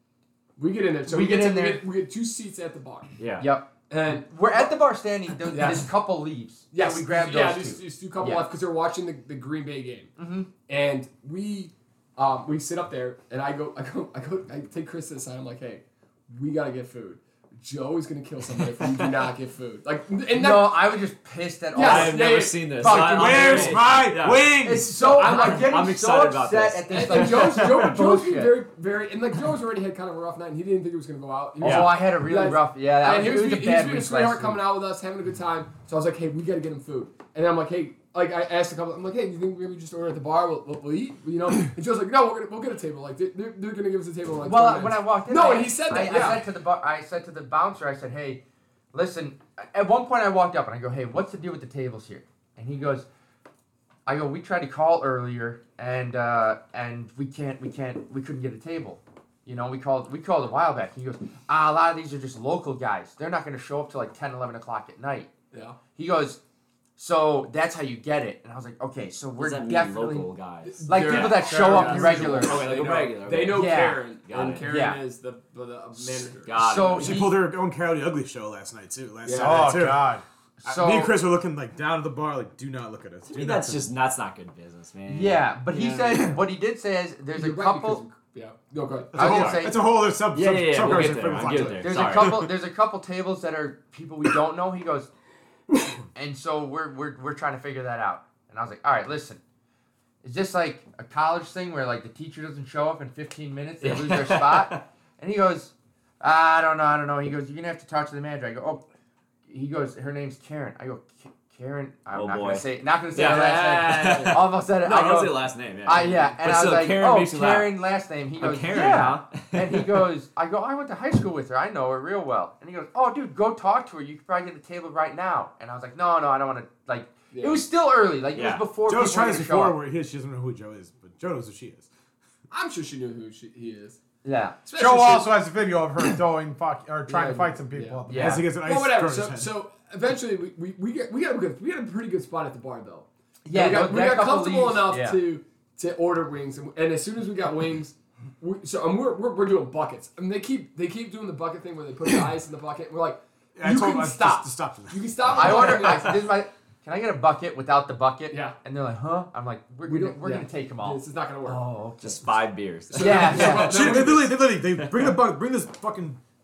we get in there. So We we, get to- in there. We get, we get two seats at the bar, Yeah. yep, and we're at the bar standing. Th- Yes. This couple leaves. yes, so we grab yeah, those there's, two. there's two couple Yeah. Mm-hmm. left because they're watching the, the Green Bay game, and we um, we sit up there, and I go, I go, I go, I take Chris to the side. I'm like, "Hey, we gotta get food. Joe is gonna kill somebody if we do not get food." Like, and that, No, I was just pissed at all. Yes. I I- have yeah, never yeah. seen this. Fuck, I- I'm Where's very- my Yeah. wings? It's so I'm- I'm, like getting I'm so excited about upset this. at this. And, and Joe's, Joe, Joe's been bullshit. very, very, and like Joe's already had kind of a rough night. And he didn't think he was gonna go out. He Oh, was- I had a really Yes. rough. Yeah, that and was, he it was, was a he was bad being a week sweetheart last coming week. out with us, having a good time. So I was like, hey, we got to get him food. And I'm like, hey, like I asked a couple, I'm like, hey, do you think maybe we just order at the bar? We'll, we'll, we'll eat, you know? And Joe's like, no, we're gonna, we'll get a table. Like they're, they're they're gonna give us a table. In like 20 Well, I- when I minutes." walked in, no, I, and he said I- that. I, yeah. said to the bar, I said to the bouncer, I said, "Hey, listen." At one point, I walked up and I go, "Hey, what's the deal with the tables here?" And he goes, "I go, we tried to call earlier, and uh, and we can't, we can't, we couldn't get a table. You know, we called, we called a while back." He goes, "Ah, a lot of these are just local guys. They're not going to show up till like 10, 11 o'clock at night." yeah. He goes, "So that's how you get it." And I was like, "Okay, so What we're does that mean, definitely." local guys? Like They're- people that they're show up guys. regular. Okay, like They a know- regular, They okay. know Yeah. Karen, Got and it. Karen Yeah. is the, the manager. Got it. So She he- pulled her own Carol the Ugly show last night too. Last Yeah. Saturday Oh too. God. so Me and Chris were looking like down at the bar, like, do not look at us. To Do me, not that's look at just that's not good business, man. Yeah, but he Yeah. said what he did say is there's a You're right, couple. because- yeah. No, go ahead. us." That's a I whole, didn't say- that's a whole other sub. Yeah, sub, yeah, yeah, sub we'll get conversation there, for I'll the get there. There's a Sorry. couple. There's a couple tables that are people we don't know. He goes, and so we're we're we're trying to figure that out. And I was like, all right, listen, is this like a college thing where like the teacher doesn't show up in 15 minutes, they lose their spot? And he goes, I don't know, I don't know. He goes, you're gonna have to talk to the manager. I go, oh. He goes, her name's Karen. I go, "K- Karen. I'm Oh, not boy. gonna say not gonna say Yeah. her last name. Almost said it. No, I I don't go- say last name. Yeah. I, yeah, and But I was still, like, Karen oh, makes you laugh. Karen, last name. He Oh, goes, Karen, yeah. huh? and he goes, I go, I went to high school with her. I know her real well. And he goes, oh, dude, go talk to her. You could probably get a table right now. And I was like, no, no, I don't want to. Like, Yeah. it was still early. Like, Yeah. it was before Joe's people were trying this gonna show before up. where he is. She doesn't know who Joe is, but Joe knows who she is. I'm sure she knew who she, he is. Yeah. Especially Joe she- also has a video of her throwing fuck or trying Yeah, to fight some people. yeah. up. Yeah. As he gets an ice Well, whatever. thrown in So, his head. so eventually we, we, we get we got a good we got a pretty good spot at the bar though. Yeah. we got, tho- we that got couple comfortable leaves- enough yeah. to to order wings, and, and as soon as we got wings, we, so and we're, we're we're doing buckets. I mean, they keep they keep doing the bucket thing where they put the ice in the bucket. We're like, I you told him can I- just stop. to stop him. You can stop. I order. ordering I, ice. this is my. Can I get a bucket without the bucket? Yeah. And they're like, huh? I'm like, we're We gonna, don't- we're yeah. gonna take them all. This is not gonna work. Oh. okay. Just five beers. Yeah. yeah. so- Shit, they literally, they literally, they bring the buck, bring this fucking